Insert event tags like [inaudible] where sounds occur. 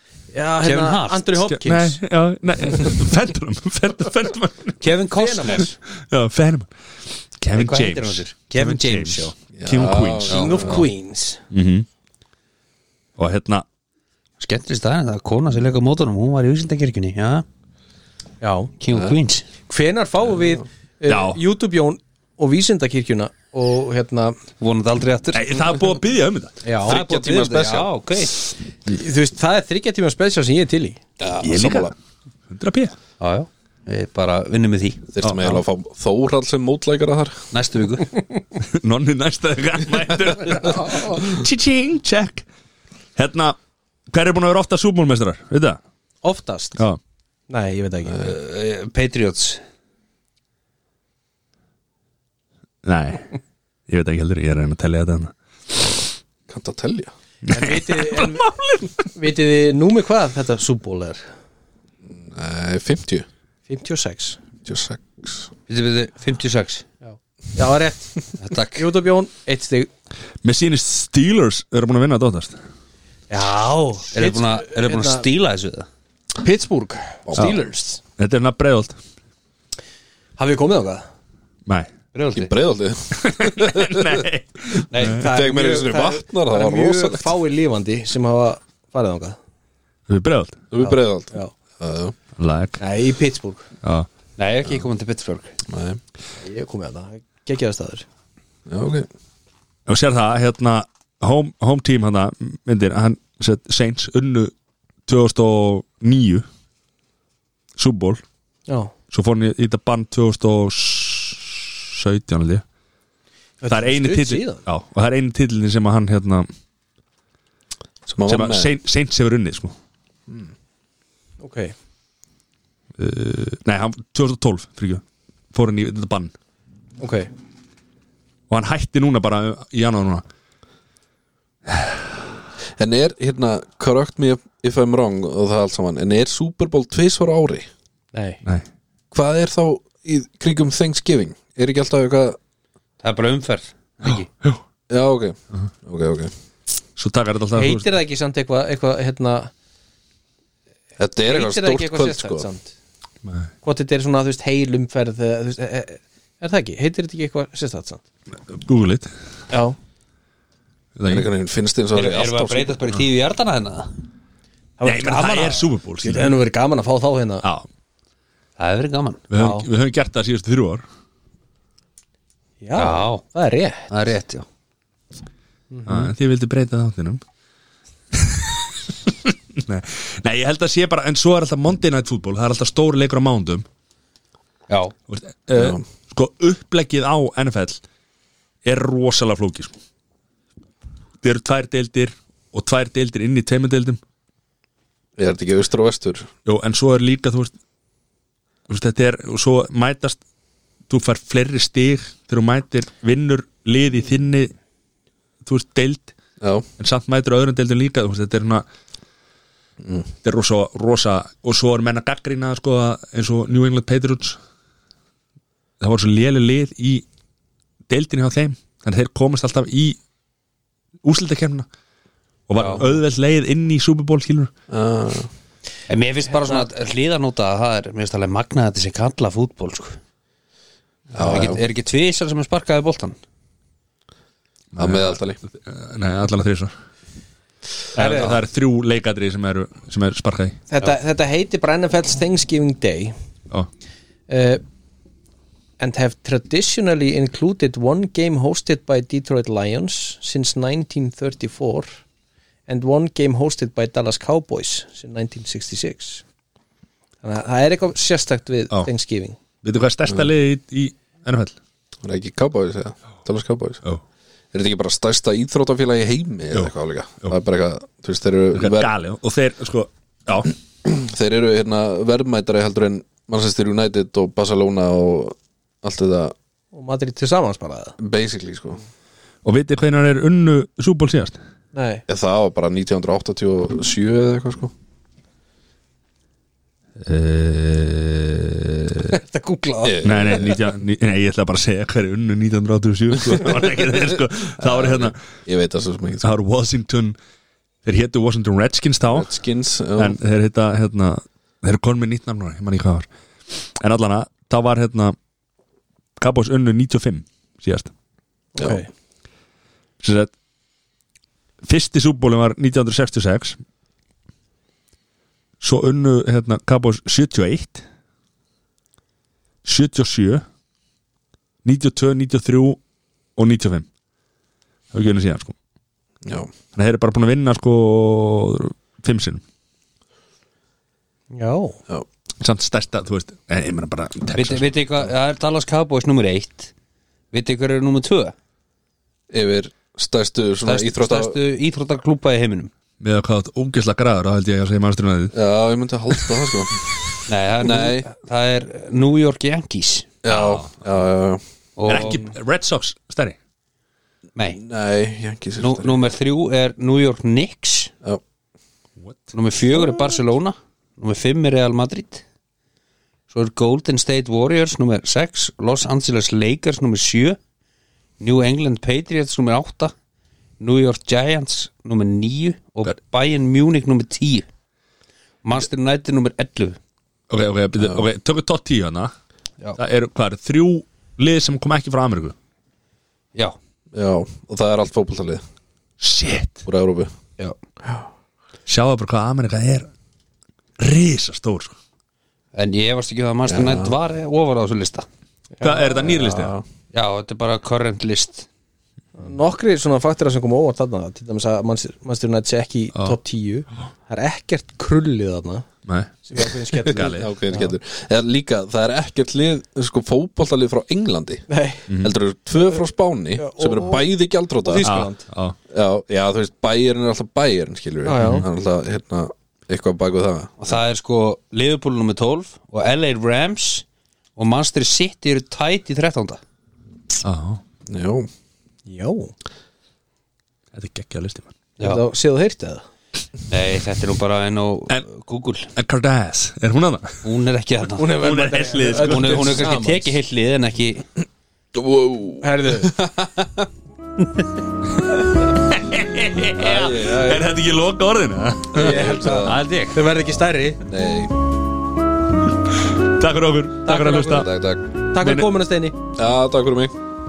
Já, Kevin hérna, Hart. Andrew Hopkins Nei, já, nei, [laughs] Fendrum, Fendrum Kevin Costner Já, Fendrum Kevin Hvað heitir hann James aftur? Kevin James, já. King of Já, Queens já. King of Queens og hérna, Skemmtist það, það er kona sem leika á mótunum Hún var í Vísindakirkjunni, já Já King of Queens Hvenar fáum við Já. uh, YouTube Jón og Vísindakirkjuna og hérna Vonandi aldrei aftur nei, það er búið að byggja um þetta Já, Það er búið að tíma special. Já, ok þú veist, það er þryggja tíma spesial sem ég er til í Já, Ég líka. 100 p Já, já Við bara vinnum við því Þyrftum eiginlega að fá Þórhall sem mótlækara þar Næstu viku Nonni næsta þegar mætur [laughs] Tching, check Hérna, hver er búin að vera ofta súbúlmestrar, veit það? Oftast Já Nei, ég veit það ekki Eh, Patriots Nei, ég veit ekki heldur, ég er að reyna að tellja þetta hérna. Kanntu að telja? En [laughs] vitið- en- Vitið þið númi hvað þetta súból er? Nei, 50 56 56 Býtu, býtu, 56 Já, rétt Takk YouTube Jón, eitt stig Mér sýnist Steelers eru búin að vinna að dóttast Já Er þið búin að- eru þið búin að Hérna- stíla þessu það? Pittsburgh Steelers Þetta er hérna breiðolt Hafið þið komið á hvað? Nei, Í breiðaldi Nei. Nei Ég tek mér einu sinni vatnar, það var mjög rosalegt. fáið lífandi sem hafa farið á hvað Þetta er breiðolt Þú er breiðaldi Já Já, Lag Nei, í Pittsburgh Já. Nei, ég er ekki komin til Pittsburgh nei. Ég hef komið á það Gekkjaða staður já ok Og sér það, hérna Home, home team hann myndir Hann set Saints unnu 2009 Súból Já Svo fór hann í í þetta bann 2017 held ég Það er eini stutt titil síðan. Já, og það er eini titilin sem að hann hérna Sem að sem að vann Saints Saints hefur unnið sko Ok uh, Nei, hann 2012 fyrir ekki Fór hann í þetta bann Ok Og hann hætti núna bara í janúar núna En er, hérna, correct me if if I'm wrong og það allt saman en er Super Bowl tvisvar á ári Nei, Nei, hvað er þá í kringum Thanksgiving er ekki alltaf eitthvað Það er bara umferð ekki? já ok, ok, ok svo takar þetta alltaf heitir það ekki samt eitthvað eitthvað, hérna, þetta er heitir eitthvað það stórt ekki eitthvað kvöld sérstætt sko samt hvort þetta er svona, þú veist, heilumferð eða, þú veist, e- e- er það ekki, heitir þetta ekki eitthvað sérstætt samt? Google it Já, Það er Er ekki- einhvern veginn finnst þið eins og Erum það erum við að breytast bara í tíu í hjartana hérna? það Nei, menn, það er Super Bowl Ég skilur. hefði nú verið gaman að fá þá hérna Já, Það hefur verið gaman við höfum, við höfum gert það síðustu þrjú ár Já, það er rétt það er rétt, já mm. Því vildi breyta þáttinum [laughs] Nei. Nei, ég held að sé bara En svo er alltaf Monday Night Football Það er alltaf stór leikur á mándum Já, uh, Sko, uppleggið á NFL Er rosalega flóki sko. Það eru tvær deildir Og tvær deildir inn í tveimur deildum er þetta ekki austur og vestur Jó, en svo er líka, þú veist, þú veist Þetta er, og svo mætast Þú fær fleiri stig Þegar þú mætir vinnur lið í þinni Þú veist, deild já, en samt mætur öðrum deildum líka þú veist, þetta er svona þetta er rosa, rosa og svo er menn að gaggrína sko, að eins og New England Patriots það voru svo léli lið í deildinni á þeim þannig að þeir komast alltaf í úslitakefna og var auðveld leið inn í Super Bowl skilur uh, en mér finnst bara svona hlýðanóta að það er, mér finnst alveg magnað að þetta sé kalla fútból, sko Það er ekki, er ekki tvisar sem er sparkaði boltan að meðaltali Eh, nei, allan að þrísa það, er- það er þrjú leikadri sem eru sem er sparkaði Þetta, þetta heitir Brennafells Thanksgiving Day Ó, uh, and have traditionally included one game hosted by Detroit Lions since 1934 and one game hosted by Dallas Cowboys since 1966 Þannig að það er eitthvað sérstakt við Já. Thanksgiving veitu hvað er stærsta lið í, í NFL? það er ekki kábáðis eða Dallas Cowboys Ó, er þetta ekki bara stærsta íþrótafélagi í heimi eða Jú. eitthvað álíka það er bara eitthvað, þú veist, þeir eru eitthvað gali og þeir sko, já, þeir eru hérna verðmætari heldur en Manchester United og Barcelona og allt þetta og Madrid til samans bara það basically sko og veitu hvernig er unnu Super Bowl síðast? [laughs] Nei, Eða það var bara 1987 eða eitthvað sko Eh, þetta googlaði Ég- [laughs] Nei, nei, 19, ní- nei, ég ætla bara að segja hverju unnu 1987 sko. það var ekki þeir sko það var hérna, ég veit það svo sem ekki sko. það var Washington þeir héttu Washington Redskins þá Skins en þeir hétta, hérna þeir eru konum með nýtt nafn núna, ég man ekki hvað það var en allana, það var hérna Cowboys unnu 95 síðast okay. sem sagt fyrsti súbólum var 1966 svo unnu hérna Cowboys 71 77 92, 93 og 95 það er ekki unnu síðan sko já, þannig að þeir eru bara búin að vinna sko fimm sinn, Já, já, samt stærsta þú veist, nei, ég meina bara Texas. Vitið þið hvað, það er Dallas Cowboys nummer eitt Vitið þið hver eru nummer tvö? yfir stærstu svona Stærst- íþrótta Stærstu íþróttaklúpa í heiminum með að hvað átt ógeðslega græður þá held ég að segja mannsturinn að þið já, ég myndi að halda það sko Nei, það er, Nei. Það er New York Yankees já, já, já, já og, er ekki Red Sox stærri Nei, nei, ég ekki sér nú, númer þrjú er New York Knicks já, Númer fjögur er Barcelona Númer fimm er Real Madrid Svo er Golden State Warriors Númer sex, Los Angeles Lakers Númer sjö New England Patriots Númer átta New York Giants Númer níu Og Hvað? Bayern Munich Númer tíu Manchester United Númer ellu ok, ok, byrju, ok, tökum tótt tíu hana Já. það eru, hvað eru, þrjú lið sem kom ekki frá Ameríku Já, já og það er allt fótboltalið shit úr Európu já sjáðu bara hvað Amerika er risastór sko. En ég varst ekki það að Manchester United var ofar á þessu lista hvað er þetta nýri listi? Já, þetta er bara current list nokkri svona faktora sem kom óvart þarna til dæmis að mannstur nætt sé ekki í top 10 það er ekkert krullið þarna nei, sem er ákveðin skellur galið ok, ég getur eða líka, það er ekkert lið sko fótboltalið frá Englandi Nei, heldur eru tvö frá Spáni Já, og- sem eru og- bæði gjaldróta og Þýskaland. Já, já. já, já, þú veist, bæjarinn er alltaf bæjarinn skilur við, Já, já. hann er alltaf hérna, eitthvað bak við það og það er sko Liverpool nummer 12 og LA Rams og Manchester City eru tætt í 13. Já. já, já, þetta er geggja listi man. Já. séðu heyrt eða Nei, þetta er nú bara enn á En- Google En Cardass, er hún að það? Hún er ekki þarna Hún er, Hún er hellið sko hún er, kannski Samans. tekið heillið en ekki Wow. Herðu, Er þetta ekki loka orðinu? ha? Ég held að Það er ég þau verði ekki stærri Nei, Takk fyrir okkur, takk fyrir að hlusta takk, takk Takk fyrir komuna steini Já, takk fyrir mig